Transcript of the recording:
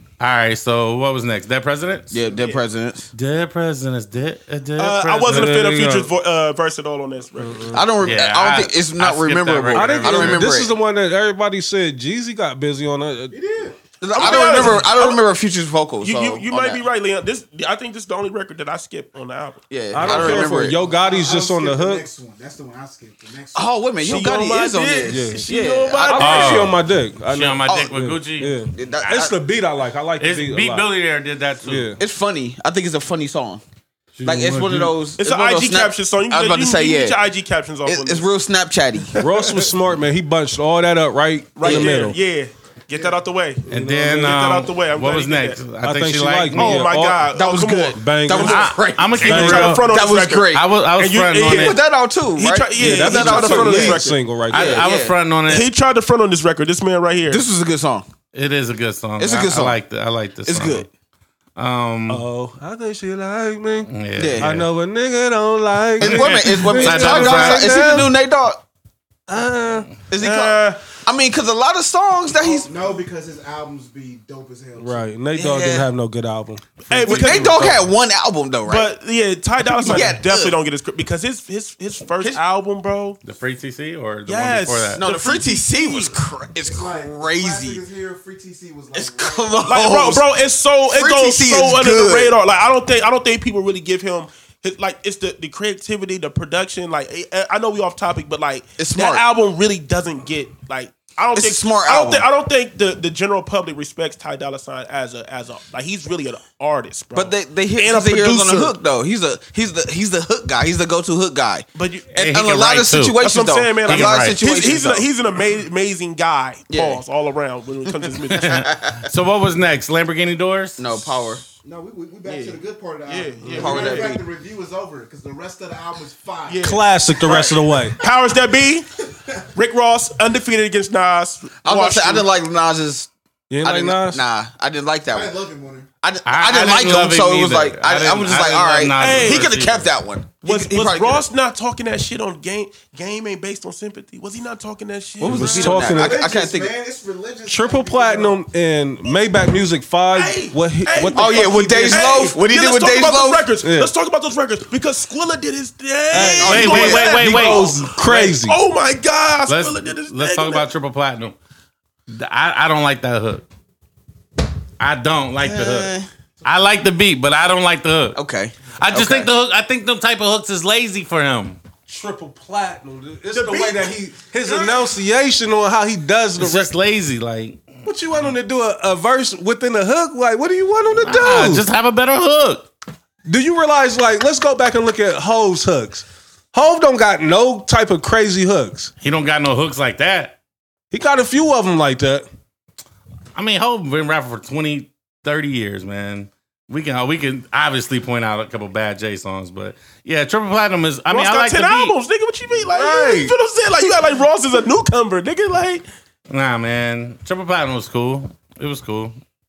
All right. So what was next? Dead presidents. Yeah, dead presidents. Dead presidents. Dead. uh, dead Uh, I presidents. wasn't a fan of Yeah, yeah, yeah. Future's vo- uh, verse at all on this record. I don't. Re- Yeah, I I- don't think it's I not skipped that rememberable. record. I, I don't think remember. this it. is the one that everybody said Jeezy got busy on. Uh, I be don't honest. remember. I I'm- don't remember Future's vocals. You, so, you, you on might that. be right, Leon. This I think this is the only record that I skipped on the album. Yeah, I don't care remember for it. it. Yo Gotti's I just on the skipped hook. next one. That's the one I skipped. The next one. Oh wait a minute, Yo She on my Gotti is on dick. this. Yeah. She on my I- dick. I- She Oh. on my dick. I She on my Oh, dick with yeah, Gucci. Yeah. That- I- It's the beat I like. I like the It's beat. a Beat lot. Billy there did that too. Yeah. It's funny. I think it's a funny song. Like it's one of those. It's, one of an those IG snap- caption song. You, I was about you, to say you yeah. Get your IG captions off. It's, on it's this. real Snapchatty. Ross was smart, man. He bunched all that up right, right in the there. middle. Yeah, get that out the way. And then get that um, out the way. I'm what glad was he did next? that. I, think, she liked me. Oh Yeah, my all- god, That Oh, was come good. on. Bangers. That was I- great. I'm gonna keep He it tried to real. front on That this was record. great. I was I was And you- fronting yeah, on yeah. that. Put that out too, He right? tried- yeah, Put he that tried out too. to put it on this lead record. single right I, there. I was yeah. fronting on it. He tried to front on this record. This man right here. This was a good song. it is a good song. It's a I- good song. I like the I like this. It's song. good. Um. oh, I think she like me. Yeah. Yeah. I know a nigga don't like It's me. women. It's women. Side It's by Todd side. Dawson. Is he the new Nate Dogg? Uh, Is he? Uh, I mean, because a lot of songs that he's No, because his albums be dope as hell. too. right. Nate Dogg Yeah. didn't have no good album. hey, because- Nate Dogg had one album though, right? But yeah, Ty Dolla Sign Yeah, definitely ugh. don't get his credit because his his his first His- album, bro. The free TC or the Yes. one before that. no, the the free TC was cra- it's Like, Classic crazy. is here. Free TC was like. It's red. close. Like, bro, bro, it's so it Free goes TC so is under the good. radar. Like, I don't think I don't think people really give him his, like it's the the creativity, the production. Like, eh, I- I know we off topic, but like It's smart. that album really doesn't get like. I don't It's think a smart I don't album. think I don't think the, the general public respects Ty Dolla Sign as a as a like he's really an artist, bro. But they they hit And a because they hear us on the producer. hook though. He's a he's the he's the hook guy. He's the go to hook guy. But you- And he and, and a can lot write, of too. situations That's what I'm though. saying, man. A Like, lot of he's- he's situations. he's, though. an, he's an ama- amazing guy. Yeah. Pause all around when it comes to his music. yeah, So what was next? Lamborghini doors. no power. No, we, we, we back to the good part of the Yeah, album. yeah. Matter Part of of that fact, beat. the review is over because the rest of the album is fire. Classic the rest of the way. powers that be. Rick Ross undefeated against Nas. I was about to say, I Washington. didn't like Nas's. You ain't I like didn't, Nas? Nah, I didn't like that I one. love him on it. I, didn't- I- I, I didn't didn't like love him, him so it was either. like I I, I, didn't- was I just like, didn't all love Nas right, Hey. he could have either. kept that one. He- Was, he was probably coulda- Ross not talking that shit on game? Game ain't based on sympathy. Was he not talking that shit? What was was the beat on talking- that? I, I Religious, can't think. Man, it's religious. Triple platinum and Maybach Music Five. Hey, what? He, hey. what the Oh, yeah, fuck with he did? Dej Loaf. What he yeah, did let's with talk Dej about those Loaf. records. Yeah. Let's talk about those records because Squilla did his thing. oh, Wait, You wait, know wait, that? wait, wait. Goes crazy. Oh my God, Let's Skrilla did his let's thing. talk about triple platinum. The- I I don't like that hook. I don't like the Eh. hook. I like the beat, but I don't like the hook. Okay, I just Okay. think the hook. I think them type of hooks is lazy for him. triple platinum. dude. It's the, beat- way that he his enunciation on how he does the. It's just lazy. Like What you want him to do a, a verse within a hook? Like what do you want him to do? ah, just have a better hook. do you realize? Like, let's go back and look at Hove's hooks. Hove don't got no type of crazy hooks. He don't got no hooks like that. He got a few of them like that. I mean, Hope been rapping for 20, 30 years, man. We can we can obviously point out a couple bad J songs, but yeah, Triple Platinum is. I mean, Ross I got like the ten beat. albums, nigga. What you mean? Like, Right. you feel what I'm saying? Like, you got like Ross is a newcomer, nigga. Like, Nah, man, Triple Platinum was cool. It was cool.